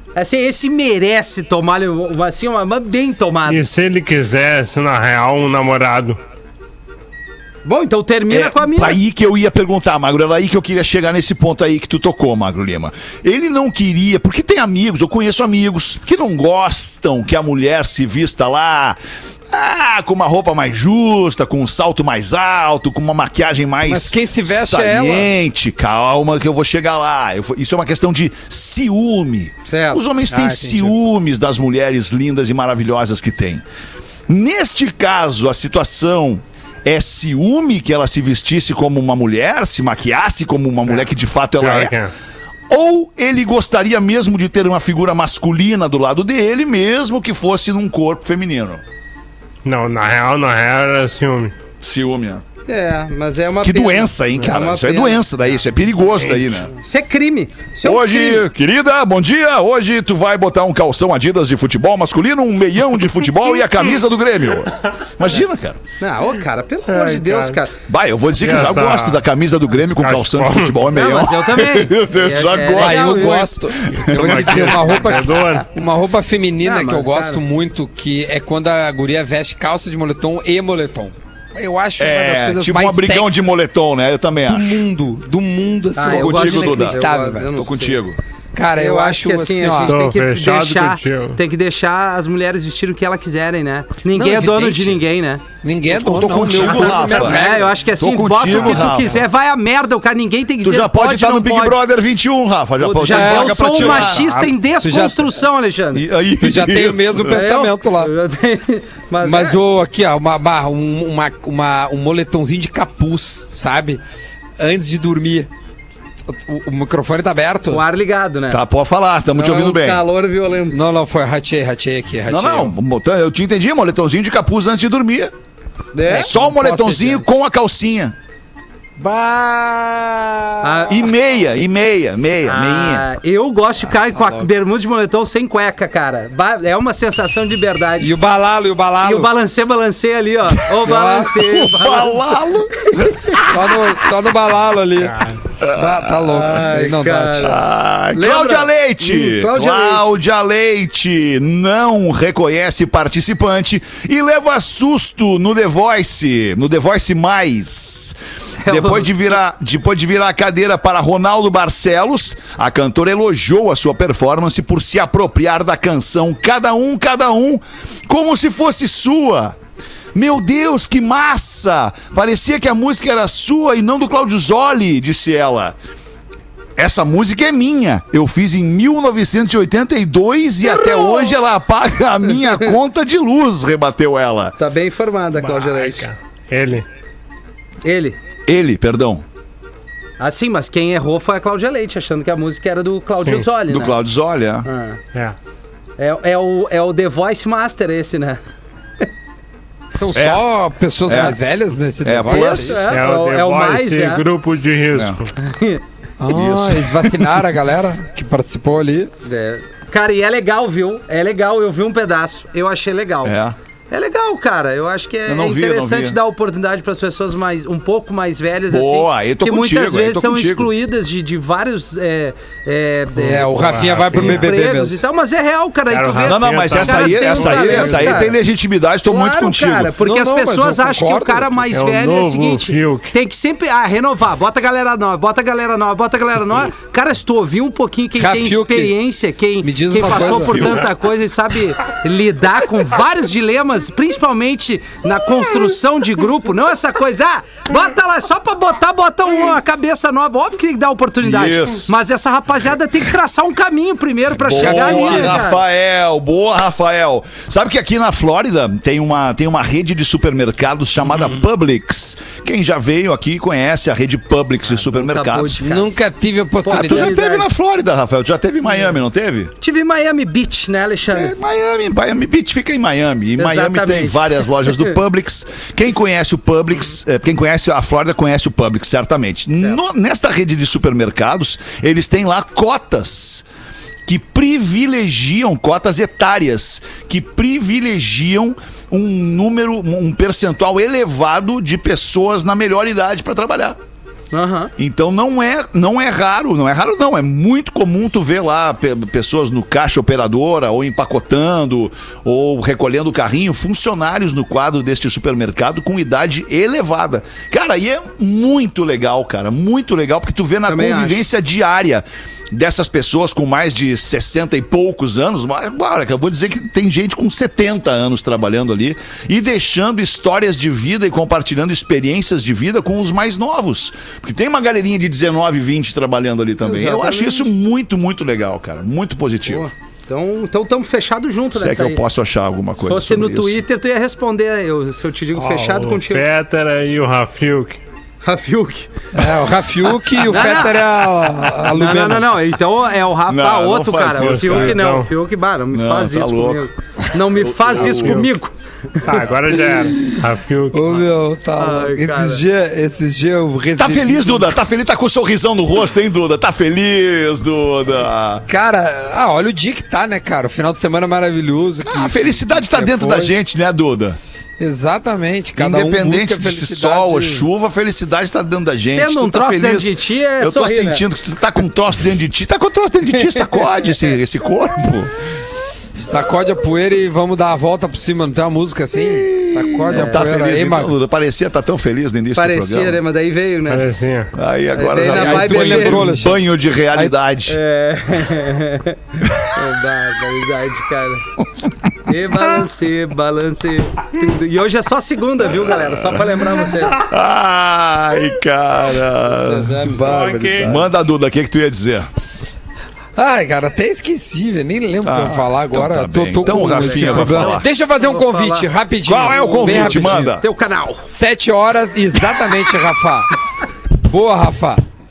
Assim, esse merece tomar uma, assim, uma mão bem tomada. E se ele quisesse, na real, um namorado? Bom, então termina É, com a minha. Aí que eu ia perguntar, Magro, era aí que eu queria chegar nesse ponto aí que tu tocou, Magro Lima. Ele não queria, porque tem amigos, eu conheço amigos que não gostam que a mulher se vista lá. Ah, com uma roupa mais justa, com um salto mais alto, com uma maquiagem mais Mas quem se veste é ela. saliente. Calma que eu vou chegar lá. Eu vou- isso é uma questão de ciúme. Certo. Os homens têm Ah, entendi. ciúmes das mulheres lindas e maravilhosas que têm. Neste caso, a situação é ciúme que ela se vestisse como uma mulher, se maquiasse como uma mulher que de fato ela Claro é. que é. Ou ele gostaria mesmo de ter uma figura masculina do lado dele, mesmo que fosse num corpo feminino. Não, na real, na real era ciúme. Ciúme, né? É, mas é uma Que pena. doença, hein, É cara? uma Isso é pena. doença daí, isso é perigoso daí, né? Isso é crime. Isso é um crime. Hoje, querida, bom dia. Hoje tu vai botar um calção Adidas de futebol masculino, um meião de futebol e a camisa do Grêmio. Imagina, cara. Não, ô, cara, pelo amor de Deus, cara. cara. Bah, eu vou dizer que eu já Essa- gosto da camisa do Grêmio com Essa- calção de futebol é e Não, meião. mas eu também. Eu já É- é gosto. Ah, legal, eu hein? gosto. Eu é vou te dizer, uma roupa, Perdona. uma roupa feminina Ah, que eu mas, gosto cara. muito, que é quando a guria veste calça de moletom e moletom. Eu acho uma das É, coisas tipo um mais abrigão sexys de moletom, né? Eu também do acho. mundo, do mundo assim, Ah, uma eu coisa gosto de- eu inacreditável, gosto, eu velho. Tô não sei. contigo. Cara, Eu acho que assim, a gente ó. tem que, Tô fechado deixar, contigo. tem que deixar as mulheres vestirem o que elas quiserem, né? Ninguém é Não, dono evidente. de ninguém, né? ninguém é dono tô não, contigo, meu corpo, Rafa. minhas É, regras. É, eu acho que assim, Tô bota contigo, o que Rafa. tu quiser, vai a merda, o cara ninguém tem que Tu dizer já pode estar não no Big pode. Brother 21, Rafa. Já, Eu pode. já já eu joga pra sou ti Ah, um lá. machista em tá- desconstrução, Alexandre. E aí- Tu já tem o mesmo Isso. pensamento lá. Eu já tenho- Mas, Mas é, o, aqui, ó, uma, barra, um, uma, uma- um moletomzinho de capuz, sabe? Antes de dormir. O, o microfone tá aberto? o ar ligado, né? Tá, pode falar, estamos te Não, é ouvindo um bem. calor violento. Não, não, foi ratei, ratei aqui, ratei. Não, não, botão- eu te entendi, moletomzinho de capuz antes de dormir. É? Só o Não posso moletomzinho ir com a calcinha. Bah! Ah, E meia, e meia, meia, meinha. ah, eu gosto de ficar com a louco. bermuda de moletom sem cueca, cara. Ba- É uma sensação de liberdade. E o balalo, e o balalo. E o balancê, balancê ali, ó. Ô, balancê. Balalo! Só, no, só no balalo ali. Ah, tá louco, isso aí não dá. cara. tio. Ah, Cláudia Leite! Hum, Cláudia Cláudia Leite. não reconhece participante e leva susto no The Voice, no The Voice Mais. Depois de, virar, depois de virar a cadeira para Ronaldo Barcelos, a cantora elogiou a sua performance por se apropriar da canção Cada Um, Cada Um, como se fosse sua. Meu Deus, que massa! Parecia que a música era sua e não do Claudio Zoli, disse ela. Essa música é minha. Eu fiz em 1982 e até hoje ela paga a minha conta de luz, rebateu ela. Tá bem informada, Cláudia Leite. cara. Ele. Ele. Ele, perdão, Assim, mas quem errou foi a Cláudia Leite, achando que a música era do Cláudio Sim, Zoli, do né? Claudio Zoli. é. Ah. É. É, é o, é o The Voice Master esse, né? São só pessoas É. mais velhas nesse É, plus. negócio. É, É, é o o- The é o Voice, mais, é. grupo de risco. Ah, eles vacinaram a galera que participou ali. É. Cara, e é legal, viu? É legal, eu vi um pedaço, eu achei legal. É. É legal, cara. Eu acho que é Eu não vi, eu não interessante vi. dar oportunidade para as pessoas mais, um pouco mais velhas, Boa, assim, aí tô que muitas contigo, aí vezes tô são contigo. excluídas de, de vários é, é, É, o Rafinha vai pro Rafinha. BBB empregos e mesmo. tal, mas é real, cara. aí Cara, tu o vê- Rafinha Não, não, mas tá- essa aí, Cara, tem essa um aí, talento, essa aí cara. tem legitimidade, tô muito Claro, contigo. cara, porque Não, as não, mas pessoas eu acham que o concordo. um cara mais É o velho é o novo seguinte, Fiuk. tem que sempre ah, renovar, bota a galera nova, bota a galera nova, bota a galera nova. Cara, se tu ouvir um pouquinho quem tem Rafiuk, experiência, quem, me diz quem uma passou coisa. por Fiuk. tanta coisa e sabe lidar com vários dilemas, principalmente na construção de grupo, não essa coisa, ah, bota lá, só pra botar, bota uma cabeça nova, óbvio que tem que dar oportunidade, Isso. mas essa rapaziada tem que traçar um caminho primeiro pra chegar ali, Boa, né, cara? Rafael, boa, Rafael. Sabe que aqui na Flórida tem uma, tem uma rede de supermercados chamada Uhum. Publix. Quem já veio aqui conhece a rede Publix Ah, então de supermercados. pude, cara. Nunca tive Ah, tu já oportunidade. teve na Flórida, Rafael. Tu já teve em Miami, não teve? Tive em Miami Beach, né, Alexandre? É, Miami, Miami Beach fica em Miami. E Miami tem Exatamente. várias lojas do Publix. Quem conhece o Publix, eh, quem conhece a Flórida conhece o Publix, certamente. No- nesta rede de supermercados, eles têm lá cotas que privilegiam cotas etárias, que privilegiam um número, um percentual elevado de pessoas na melhor idade para trabalhar. Aham. Então não é, não é raro, não é raro não, é muito comum tu ver lá pe- pessoas no caixa operadora ou empacotando ou recolhendo o carrinho, funcionários no quadro deste supermercado com idade elevada. Cara, e é muito legal, cara, muito legal porque tu vê na Também convivência diária dessas pessoas com mais de 60 e poucos anos, mas agora que eu vou dizer que tem gente com 70 anos trabalhando ali e deixando histórias de vida e compartilhando experiências de vida com os mais novos. Porque tem uma galerinha de 19, 20 trabalhando ali também. Eu acho Exatamente. isso muito, muito legal, cara. Muito positivo. Então, então tamo fechado junto Se é nessa que eu aí. posso achar alguma Se coisa fosse no sobre isso. Twitter, tu ia responder. Eu, se eu te digo fechado Ah, o contigo. Fétera e o Rafiuk. Rafiuk. É, o Rafiuk e o Não, Fetter é a, a Não, Lumena. não, não, não. Então é o Rafa Não, não outro, faz cara. o isso, Fiuk cara. não. Não. O Fiuk, bah, não me Não, faz tá isso louco. comigo. Não me faz isso eu- comigo. Tá, agora já era. Rafiuk. Ô, meu, tá Ai, louco. cara. Esses dias, esses dias eu recebi... Tá feliz, Duda? Tá feliz? Tá com um sorrisão no rosto, hein, Duda? Tá feliz, Duda? Cara, ah, olha o dia que tá, né, cara? O final de semana maravilhoso. que- Ah, a felicidade tá que dentro da foi. gente, né, Duda? Exatamente. Cada Independente um busca de se felicidade. sol ou chuva, a felicidade tá dentro da gente. Tendo Tu um tá troço feliz. dentro de ti é Eu tô sorrir, né? sentindo que tu tá com um troço dentro de ti. Tá com um troço dentro de ti, sacode esse, esse corpo. Sacode a poeira e vamos dar a volta por cima. Não tem uma música assim? É, Sacode a tá poeira. feliz, aí, então, Mago. Duda? Parecia tá tão feliz no início do Parecia, né? programa. Mas daí veio, né? Parecia. Aí agora Aí veio já- na aí vibe é tu dele. lembrou, um Alexandre. banho de realidade. É. é barbaridade, cara. E balance, balance. E hoje é só segunda, viu, galera? Só pra lembrar vocês. Tá. Ai, cara. Exames. Ok. Manda, Duda, o que, que tu ia dizer? Ai, cara, até esqueci, velho. Nem lembro o que eu ia falar então agora. tá tô, bem. tô Então com o Rafinha esse vai problema. falar. Deixa eu fazer um Vou convite falar. rapidinho. Qual é o Bem convite? rapidinho. Manda. Teu canal. Sete horas, exatamente, Rafa. Boa, Rafa.